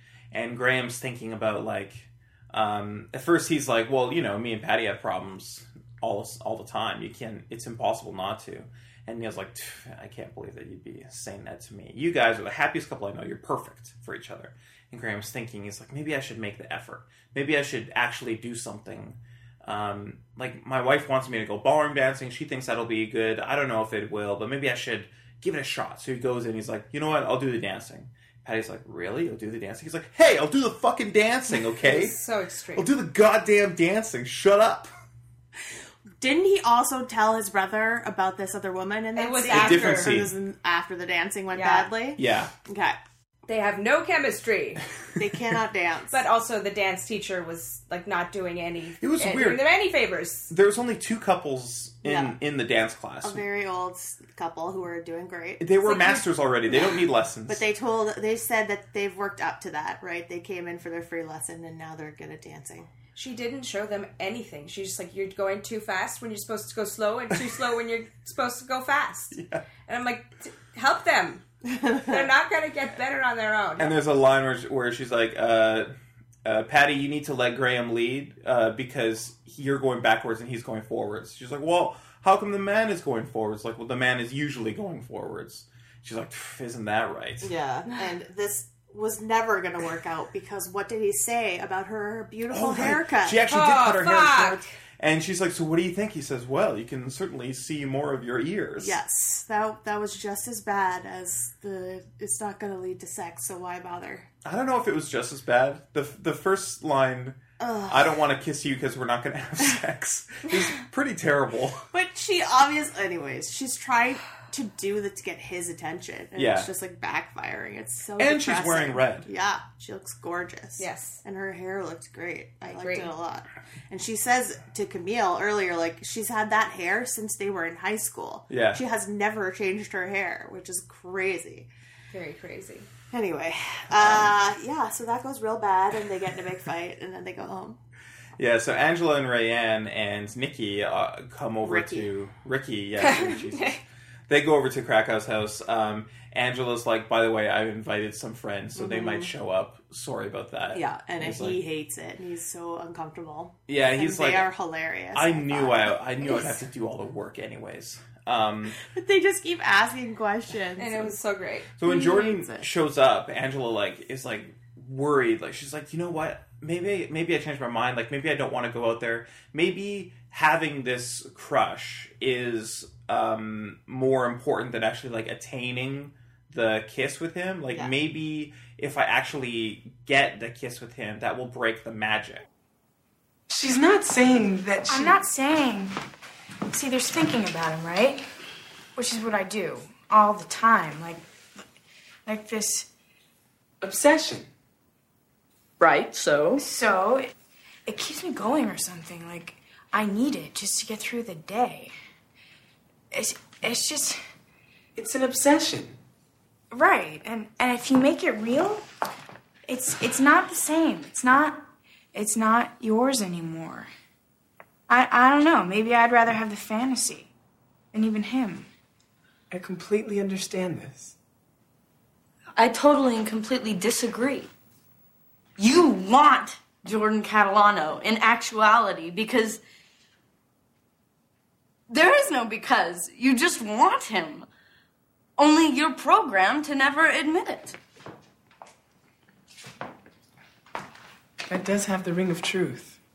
And Graham's thinking about like. Um, at first, he's like, "Well, you know, me and Patty have problems all all the time. You can. It's impossible not to." And Neil's like, "Pff, "I can't believe that you'd be saying that to me. You guys are the happiest couple I know. You're perfect for each other." And Graham's thinking, he's like, "Maybe I should make the effort. Maybe I should actually do something." Um, like my wife wants me to go ballroom dancing. She thinks that'll be good. I don't know if it will, but maybe I should give it a shot. So he goes in. He's like, you know what? I'll do the dancing. Patty's like, really? You'll do the dancing? He's like, hey, I'll do the fucking dancing, okay? So extreme. I'll do the goddamn dancing. Shut up. Didn't he also tell his brother about this other woman? And It was scene? after. different scene. It was in- after the dancing went Yeah. badly. Yeah. Okay, They have no chemistry. they cannot dance. But also, the dance teacher was like not doing any. It was doing weird. them any favors. There was only two couples in Yeah. in the dance class. a very old s- couple who are doing great. They were masters already. They don't need lessons. But they told, they said that they've worked up to that, right? They came in for their free lesson and now they're good at dancing. She didn't show them anything. She's just like, "You're going too fast when you're supposed to go slow, and too slow when you're supposed to go fast." And I'm like, "T- "Help them. They're not going to get better on their own." And there's a line where, where she's like, uh, uh, Patty, you need to let Graham lead uh, because you're going backwards and he's going forwards. She's like, well, how come the man is going forwards? Like, well, the man is usually going forwards. She's like, "Pff, isn't that right? Yeah. And this was never going to work out because what did he say about her beautiful right. haircut? Oh She actually did Oh, cut her hair fuck. short. And she's like, so what do you think? He says, well, you can certainly see more of your ears. yes. That, that was just as bad as the, it's not going to lead to sex, so why bother? I don't know if it was just as bad. The, the first line, I don't want to kiss you because we're not going to have sex, is pretty terrible. But she obvious, anyways. She's trying to do that to get his attention, and Yeah. it's just like backfiring. It's so. And she's depressing. wearing red. Yeah, she looks gorgeous. Yes. and her hair looked great. I liked agree. it a lot. And she says to Camille earlier, like she's had that hair since they were in high school. Yeah. she has never changed her hair, which is crazy. Very crazy. Anyway, Um, uh, yeah, so that goes real bad, and they get in a big fight, and then they go home. Yeah, so Angela and Rayanne and Nikki uh, come over Ricky. to Ricky. Yes, Jesus. they go over to Krakow's house. Um, Angela's like, by the way, I invited some friends, so they might show up. Sorry about that. Mm-hmm. Yeah, and He's he like- hates it, and he's so uncomfortable. yeah, And he's they like, are hilarious. I knew thought. I, I knew I'd have to do all the work anyways. Um, They just keep asking questions. And it was so great. So when He Jordan hates it. shows up, Angela like is like worried. Like she's like, you know what? Maybe maybe I changed my mind. Like maybe I don't want to go out there. Maybe having this crush is um, more important than actually like attaining the kiss with him. Like Yeah. maybe if I actually get the kiss with him, that will break the magic. She's not saying that she. I'm not saying. See, there's thinking about him, right? Which is what I do all the time. Like, like this. Obsession. Right, so? So, it, it keeps me going or something. Like, I need it just to get through the day. It's, it's just It's an obsession. right. And and if you make it real, it's it's not the same. It's not it's not yours anymore. I, I don't know. Maybe I'd rather have the fantasy than even him. I completely understand this. I totally and completely disagree. You want Jordan Catalano in actuality because there is no because. You just want him. Only you're programmed to never admit it. That does have the ring of truth.